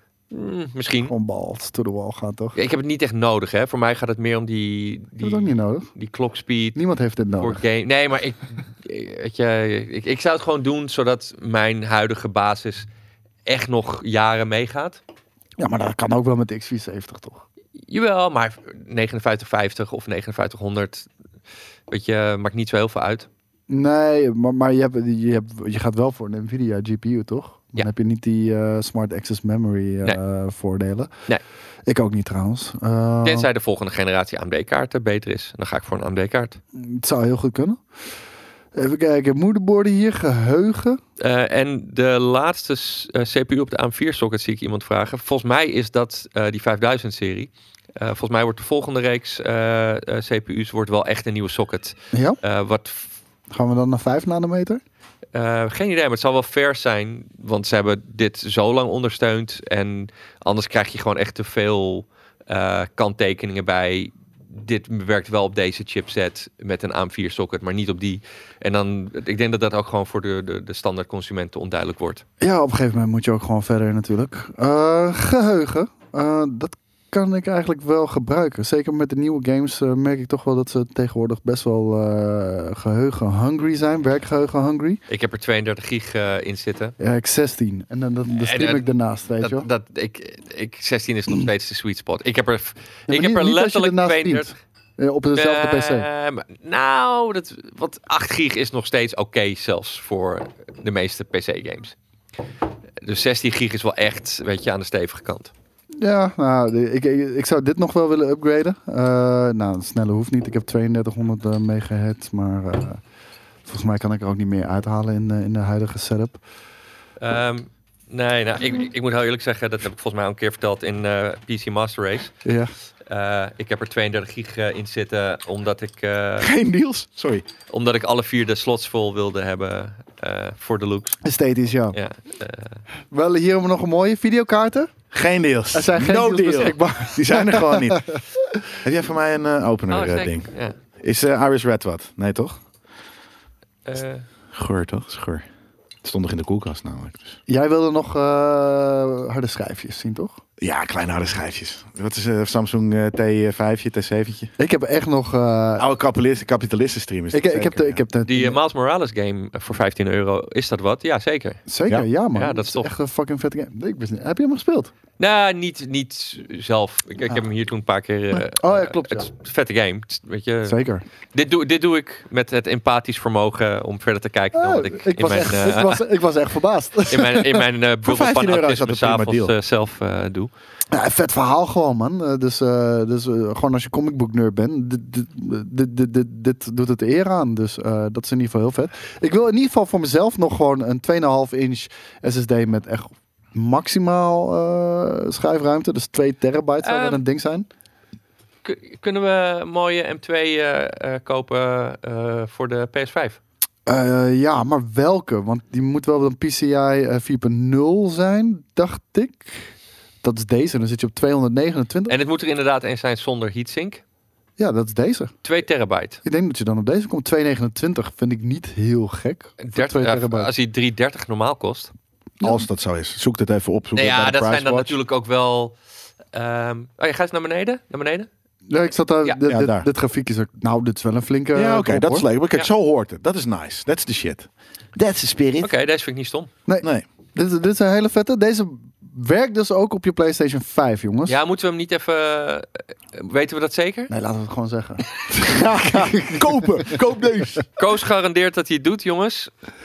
Mm, misschien. Gewoon balls to the wall gaan, toch? Ik heb het niet echt nodig, hè. Voor mij gaat het meer om die, Je hebt die, het ook niet nodig. die clock speed. Niemand heeft dit Voor nodig. game. Nee, maar ik, weet je, ik, ik zou het gewoon doen zodat mijn huidige basis echt nog jaren meegaat. Ja, maar dat kan ook wel met de X470, toch? Jawel, maar 5950 of 5900, weet je, maakt niet zo heel veel uit. Nee, maar, maar je, hebt, je, hebt, je gaat wel voor een NVIDIA GPU, toch? Dan Ja. heb je niet die eh, Smart Access Memory eh, voordelen. Nee. Ik ook niet, trouwens. Eh, Tenzij de volgende generatie AMD-kaarten beter is. Dan ga ik voor een AMD-kaart. Het zou heel goed kunnen. Even kijken, moederborden hier, geheugen. Eh, en de laatste s- eh, CPU op de AM4-socket zie ik iemand vragen. Volgens mij is dat eh, die 5000-serie. volgens mij wordt de volgende reeks eh, eh, CPU's wordt wel echt een nieuwe socket. Ja, Eh, wat f- gaan we dan naar 5 nanometer? eh, geen idee, maar het zal wel vers zijn. Want ze hebben dit zo lang ondersteund. En anders krijg je gewoon echt te veel eh, kanttekeningen bij. Dit werkt wel op deze chipset met een AM4 socket, maar niet op die. En dan, ik denk dat dat ook gewoon voor de, de, de standaard consumenten onduidelijk wordt. Ja, op een gegeven moment moet je ook gewoon verder natuurlijk. Eh, geheugen, Eh, dat kan ik eigenlijk wel gebruiken. Zeker met de nieuwe games eh, merk ik toch wel dat ze tegenwoordig best wel eh, geheugen hungry zijn. Werkgeheugen hungry. Ik heb er 32 gig eh, in zitten. Ja, ik 16. En dan, dan, dan En, stream eh, ik daarnaast, weet je wel. Dat, dat, ik, ik, 16 is nog steeds de sweet spot. Ik heb er, maar ik niet- heb er niet als je letterlijk ernaast 32. Eh, op dezelfde PC. Eh, maar- nou, dat, wat 8 gig is nog steeds oké, zelfs voor de meeste PC-games. Dus 16 gig is wel echt, weet je, aan de stevige kant. Ja, nou, de- ik, ik, ik zou dit nog wel willen upgraden. Eh, nou, een snelle hoeft niet. Ik heb 3200 eh, megahertz, maar eh, volgens mij kan ik er ook niet meer uithalen in, eh, in de huidige setup. Ehm, nee, nou, Mm. ik, ik moet heel eerlijk zeggen, dat heb ik volgens mij al een keer verteld in eh, PC Master Race. Ja. Eh, ik heb er 32 gig eh, in zitten, omdat ik, eh, Geen deals? Sorry. omdat ik alle vier de slots vol wilde hebben eh, voor de looks. Esthetisch, ja. Ja, eh, Wel, hier hebben we nog een mooie videokaarten. Geen deals. Er zijn geen no deals deal. beschikbaar. Die zijn er gewoon niet. Heb jij voor mij een eh, Oh, opener eh, ding? Ja. Is eh, Iris Red wat? Nee, toch? Eh, Geur, toch? Is geur. Het stond nog in de koelkast namelijk. Dus. Jij wilde nog eh, harde schijfjes zien, toch? Ja, kleine harde schijfjes. Wat is eh, Samsung eh, T5, T7? Ik heb echt nog... eh, Oude kapitalisten, kapitalisten streamers. ik, ik heb de... Ik heb de Oh, Die eh, Miles Morales game voor 15 euro, is dat wat? Ja, zeker. Zeker, ja, Ja. man. Ja, dat is toch- echt een fucking vette game. Ik wist niet. Heb je hem gespeeld? Nou, niet, niet zelf. Ik, ik heb hem hier toen een paar keer... eh, Ah. Oh, ja, klopt, Het ja. is een vette game. Het is, Weet je, Zeker. dit, doe, dit doe ik met het empathisch vermogen om verder te kijken dan Oh, wat ik, ik, in, was mijn, echt, eh, ik, was, ik was echt verbaasd. in mijn, in mijn eh, bubbel 15 van euro is dat autisme een prima s'avonds deal. eh, zelf eh, doe. Ja, vet verhaal gewoon, man. Eh, dus eh, dus eh, gewoon als je comic book nerd bent, dit, dit, dit, dit, dit, dit doet het eer aan. Dus eh, dat is in ieder geval heel vet. Ik wil in ieder geval voor mezelf nog gewoon een 2,5 inch SSD met echt maximaal eh, schijfruimte. Dus 2 terabyte zou Ehm, dat een ding zijn. K- kunnen we een mooie M2 eh, eh, kopen eh, voor de PS5? Eh, ja, maar welke? Want die moet wel een PCI eh, 4.0 zijn, dacht ik. Dat is deze, dan zit je op 229. En het moet er inderdaad een zijn zonder heatsink. Ja, dat is deze. 2 terabyte. Ik denk dat je dan op deze komt. 229 vind ik niet heel gek. Voor 30, twee eh, terabyte. als hij 330 normaal kost. Als dat zo is. Zoek dat even op. Zoek Nee, het ja, bij de dat zijn dan Pricewatch. natuurlijk ook wel. ehm oh, je gaat eens naar beneden? Naar beneden? Ja, ik zat daar, Ja. dit, Ja, dit- daar. dit grafiek is ook... Nou, dit is wel een flinke... eh, Ja, oké, kop, dat hoor. is leuk. Maar kijk, Ja. zo hoort het. Dat is nice. That's the shit. That's the spirit. Oké, deze vind ik niet stom. Nee. Dit, dit is een hele vette. Deze werkt dus ook op je PlayStation 5, jongens. Ja, moeten we hem niet even. eh, Weten we dat zeker? Nee, laten we het gewoon zeggen. Kopen. Koop deze. Koos garandeert dat hij het doet, jongens.